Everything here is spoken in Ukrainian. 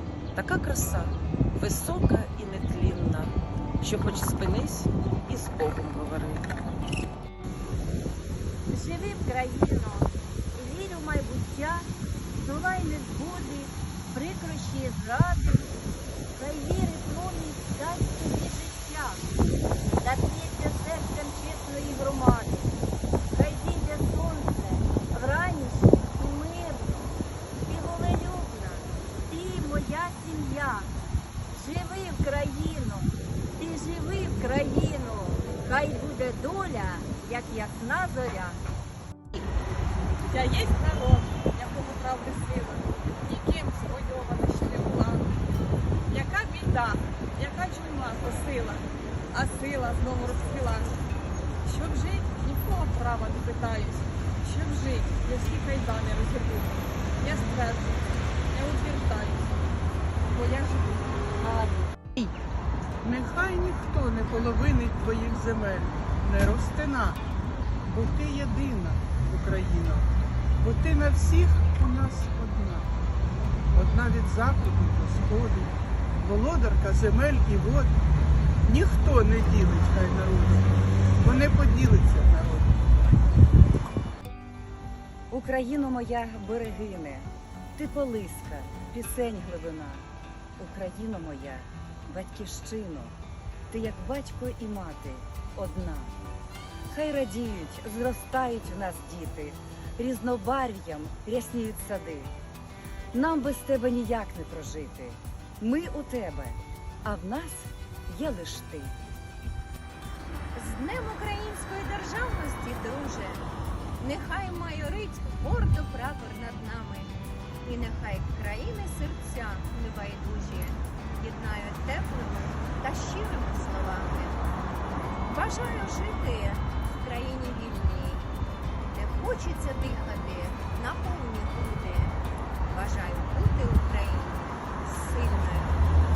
Така краса, висока що хоч спинись і з Богом говори. Живи в країно, і вір у майбуття, долай незгоди, прикрощі зради, хай віри промінь дасть тобі життя, зап'ється серцем чесної громади, хай зійде сонце вранішнє і мирне, ти волелюбна, ти моя сім'я, живи в країну, ти живи в країну, хай буде доля, як ясна зоря. Я єсть народ, якому правди сила, ніким звойована ще була. Яка біда, яка чума посила, а сила знову розцвіла. Щоб жить, нікого права не питаюсь. Щоб жить, я всі кайдани розірву. Я стверджую, не утверждаюсь, бо я живу. Нехай ніхто не половинить твоїх земель, не розтина, бо ти єдина, Україна, бо ти на всіх у нас одна. Одна від заходу до сходу, володарка земель і вод. Ніхто не ділить хай народу, бо не поділиться народ. Україно моя берегине, ти полиска, пісень глибина. Україно моя, батьківщино, ти як батько і мати одна. Хай радіють, зростають в нас діти, різнобарв'ям рясніють сади. Нам без тебе ніяк не прожити. Ми у тебе, а в нас є лиш ти. З Днем Української державності, друже, нехай майорить гордо прапор над нами, і нехай країни серця теплими та щирими словами. Бажаю жити в країні вільній, де хочеться дихати